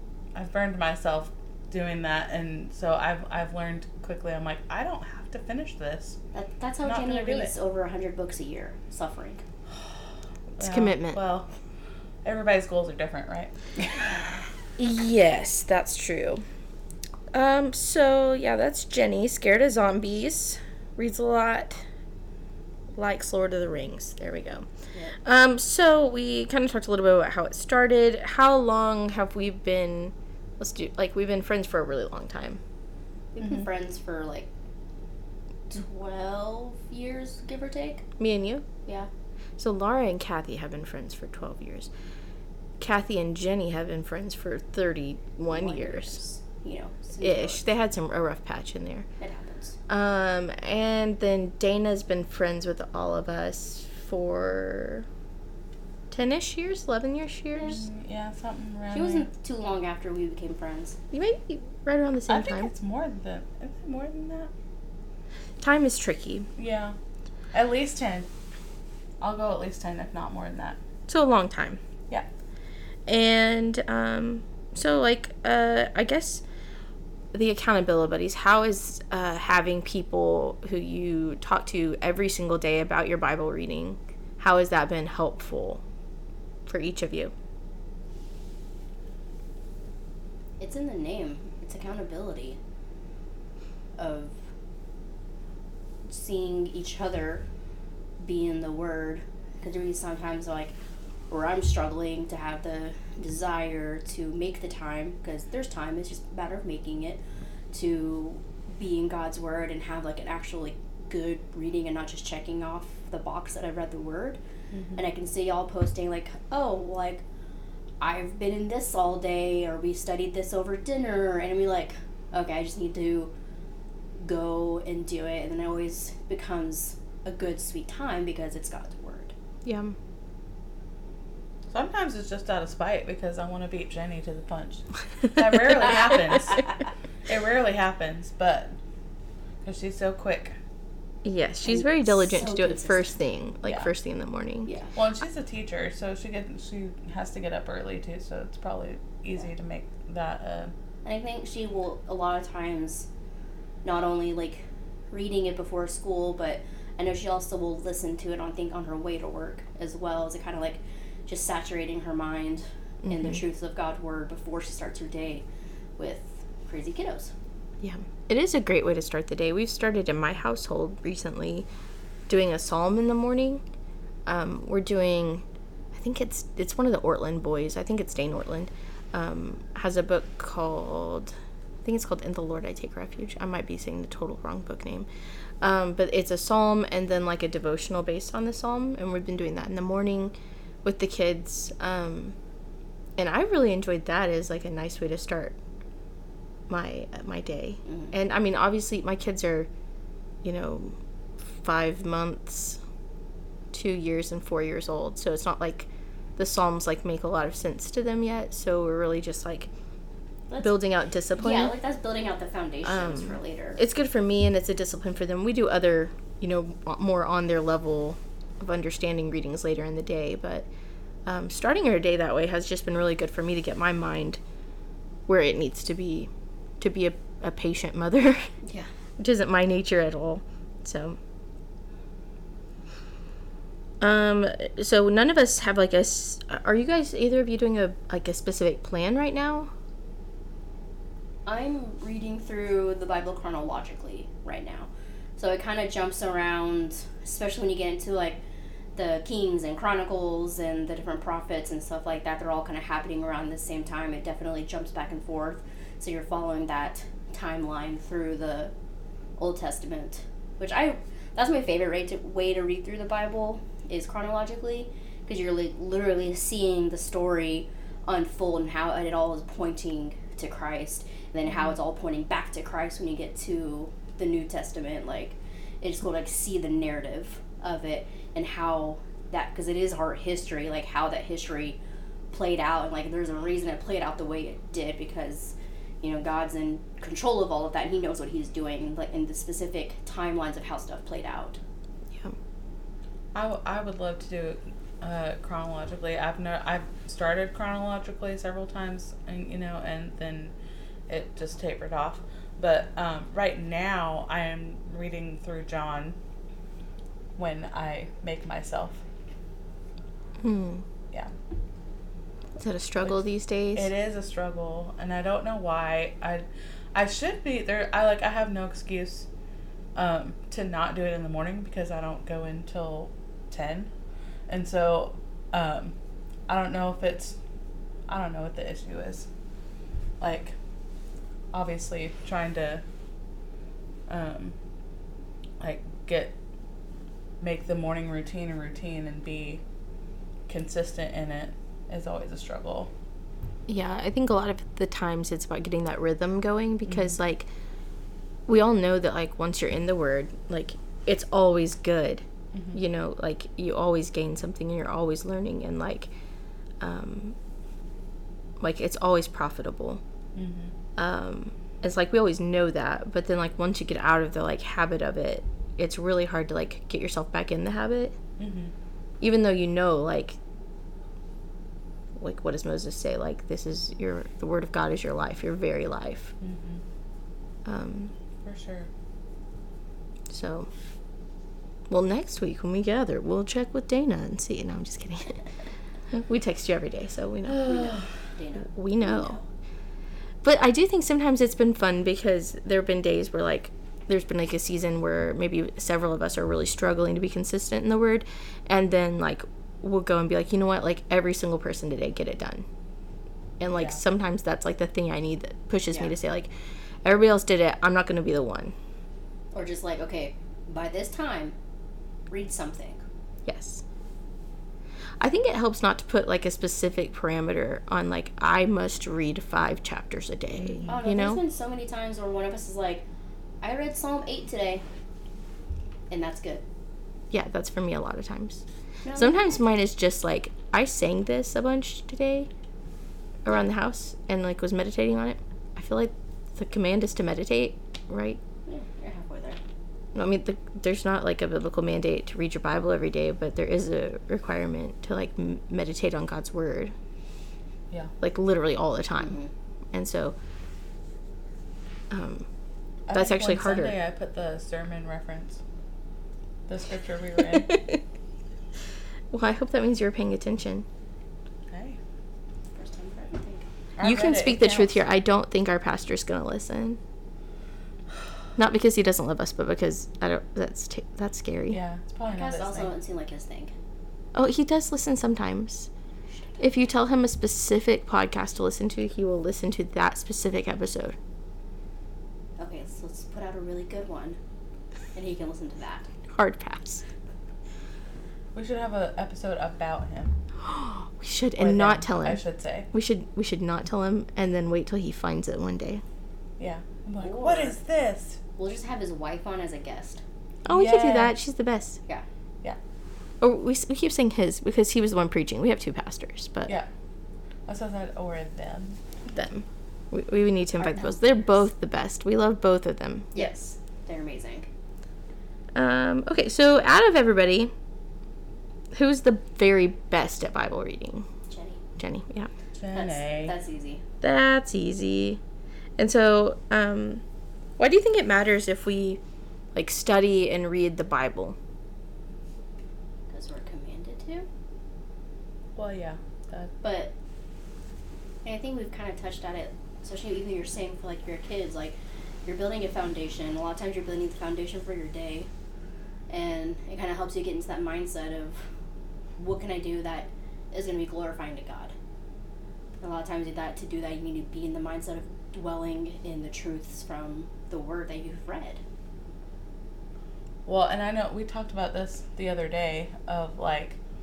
I've burned myself doing that, and so I've I've learned quickly. I'm like, I don't have to finish this. That, that's how Not Jenny gonna do reads over hundred books a year, suffering. It's Well, commitment. Well, everybody's goals are different, right? Yes, that's true. Um, so yeah, that's Jenny, scared of zombies, reads a lot, likes Lord of the Rings. There we go. Um, so we kind of talked a little bit about how it started. How long have we been? Let's do like we've been friends for a really long time. We've Mm-hmm. been friends for like twelve years, give or take. Me and you. Yeah. So Laura and Kathy have been friends for twelve years. Kathy and Jenny have been friends for thirty-one years You know, since ish. They had some a rough patch in there. It happens. Um, and then Dana's been friends with all of us for 10 ish years, 11 ish years. Yeah, something around. It wasn't too long after we became friends. You Maybe right around the same I think time. it's more than. Is it more than that? Time is tricky. Yeah. At least 10. I'll go at least 10, if not more than that. So a long time. Yeah. And um, so like uh, I guess the accountability buddies. How is uh, having people who you talk to every single day about your Bible reading? How has that been helpful for each of you? It's in the name. It's accountability of seeing each other be in the word. Because there be sometimes like where I'm struggling to have the desire to make the time because there's time. It's just a matter of making it to be in God's word and have like an actually good reading and not just checking off the box that I read the word. And I can see y'all posting like, oh, like I've been in this all day, or we studied this over dinner, and we like, okay, I just need to go and do it, and then it always becomes a good sweet time because it's God's word. Yeah. Sometimes it's just out of spite because I want to beat Jenny to the punch. That rarely happens. It rarely happens, but because she's so quick. Yes, she's And very diligent so to do it consistent. first thing, like Yeah. first thing in the morning. Yeah, Well, and she's a teacher, so she gets she has to get up early too. So it's probably easy to make that. Uh, and I think she will a lot of times, not only like reading it before school, but I know she also will listen to it on think on her way to work as well as it kind of like just saturating her mind in the truths of God's word before she starts her day with crazy kiddos. Yeah. It is a great way to start the day. We've started in my household recently doing a psalm in the morning. Um, we're doing, I think it's it's one of the Ortland boys. I think it's Dane Ortland. Um, has a book called, I think it's called In the Lord I Take Refuge. I might be saying the total wrong book name. Um, but it's a psalm and then like a devotional based on the psalm. And we've been doing that in the morning with the kids. Um, and I really enjoyed that as like a nice way to start my my day. And I mean, obviously, my kids are, you know, five months, two years, and four years old. So it's not like the psalms like make a lot of sense to them yet. So we're really just like That's building out discipline. Um, Yeah, like that's building out the foundations for later. it's good for me, and it's a discipline for them. We do other, you know, more on their level of understanding readings later in the day, but. Um, starting our day that way has just been really good for me to get my mind where it needs to be to be a, a patient mother yeah. which isn't my nature at all. So, um, so none of us have like a. s- Are you guys either of you doing a like a specific plan right now? I'm reading through the Bible chronologically right now. So it kind of jumps around, especially when you get into like the Kings and Chronicles and the different prophets and stuff like that. They're all kind of happening around the same time. It definitely jumps back and forth. So you're following that timeline through the Old Testament, which I that's my favorite way to, way to read through the Bible is chronologically because you're li- literally seeing the story unfold and how it all is pointing to Christ, and then how it's all pointing back to Christ when you get to the New Testament. Like it's cool to like see the narrative of it and how that because it is art history, like how that history played out and like there's a reason it played out the way it did because you know god's in control of all of that and he knows what he's doing like in the specific timelines of how stuff played out I, w- I would love to do it uh, chronologically. I've no I've started chronologically several times, and you know, and then it just tapered off. But um, right now, I am reading through John when I make myself. Hmm. Yeah, Is that a struggle these days? it is a struggle, and I don't know why. I I should be there. I like I have no excuse um, to not do it in the morning because I don't go until ten, and so um, I don't know if it's I don't know what the issue is. Like, obviously trying to um, like get make the morning routine a routine and be consistent in it is always a struggle. Yeah, I think a lot of the times it's about getting that rhythm going because like we all know that like once you're in the word, like it's always good. You know, like you always gain something and you're always learning and like Mm-hmm. um like it's always profitable. Um it's like we always know that, but then like once you get out of the like habit of it, it's really hard to like get yourself back in the habit. Mhm. Even though you know like like what does Moses say? Like this is your the word of God is your life, your very life. Mhm. Um For sure. so well next week when we gather, we'll check with Dana and see. No, I'm just kidding. we text you every day, so we know. Dana. We know. But I do think sometimes it's been fun because there have been days where, like, there's been like a season where maybe several of us are really struggling to be consistent in the word. And then, like, we'll go and be like, you know what? Like, every single person today, get it done. And, like, Yeah. sometimes that's like the thing I need that pushes Yeah. me to say, like, everybody else did it. I'm not going to be the one. Or just like, okay, by this time, read something. Yes. I think it helps not to put like a specific parameter on like I must read five chapters a day. Oh no, you know, there's been so many times where one of us is like, I read Psalm eight today. And that's good. yeah, that's for me a lot of times. No, Sometimes mine is just like I sang this a bunch today around the house and like was meditating on it. I feel like the command is to meditate, right? yeah, you're halfway there. I mean, the, there's not like a biblical mandate to read your Bible every day, but there is a requirement to like m- meditate on God's word. Yeah. Like literally all the time. Mhm. Mm-hmm. And so um I That's think actually one harder. Sunday I put the sermon reference, the scripture we read. well, I hope that means you're paying attention. hey, First time for everything. I you read can it, speak it the truth counts. here. I don't think our pastor's going to listen. Not because he doesn't love us, but because I don't. That's t- that's scary. Yeah, it's probably not Podcast his also thing. doesn't seem like his thing. Oh, he does listen sometimes. If you tell him a specific podcast to listen to, he will listen to that specific episode. Okay, so let's put out a really good one, and he can listen to that. Hard pass. We should have an episode about him. We should Or and not them, tell I him. should say. We should we should not tell him and then wait till he finds it one day. Yeah. I'm like, Or- what is this? We'll just have his wife on as a guest. Oh, we could do Yeah. that. She's the best. Yeah. Yeah. Or we, s- we keep saying his because he was the one preaching. We have two pastors, but Yeah. I said that or them. them. We, we would need to invite Our those. They're both the best. We love both of them. Yes, they're amazing. Um, okay, so out of everybody, who's the very best at Bible reading? Jenny, Jenny. Yeah. that's Jenny. that's easy. That's easy. And so, um, why do you think it matters if we like study and read the Bible? because we're commanded to. well, yeah. That, But and I think we've kind of touched on it, especially even you're saying for like your kids, like you're building a foundation. A lot of times you're building the foundation for your day, and it kind of helps you get into that mindset of what can I do that is going to be glorifying to God. And a lot of times that to do that you need to be in the mindset of dwelling in the truths from the word that you've read. well, and I know we talked about this the other day of like,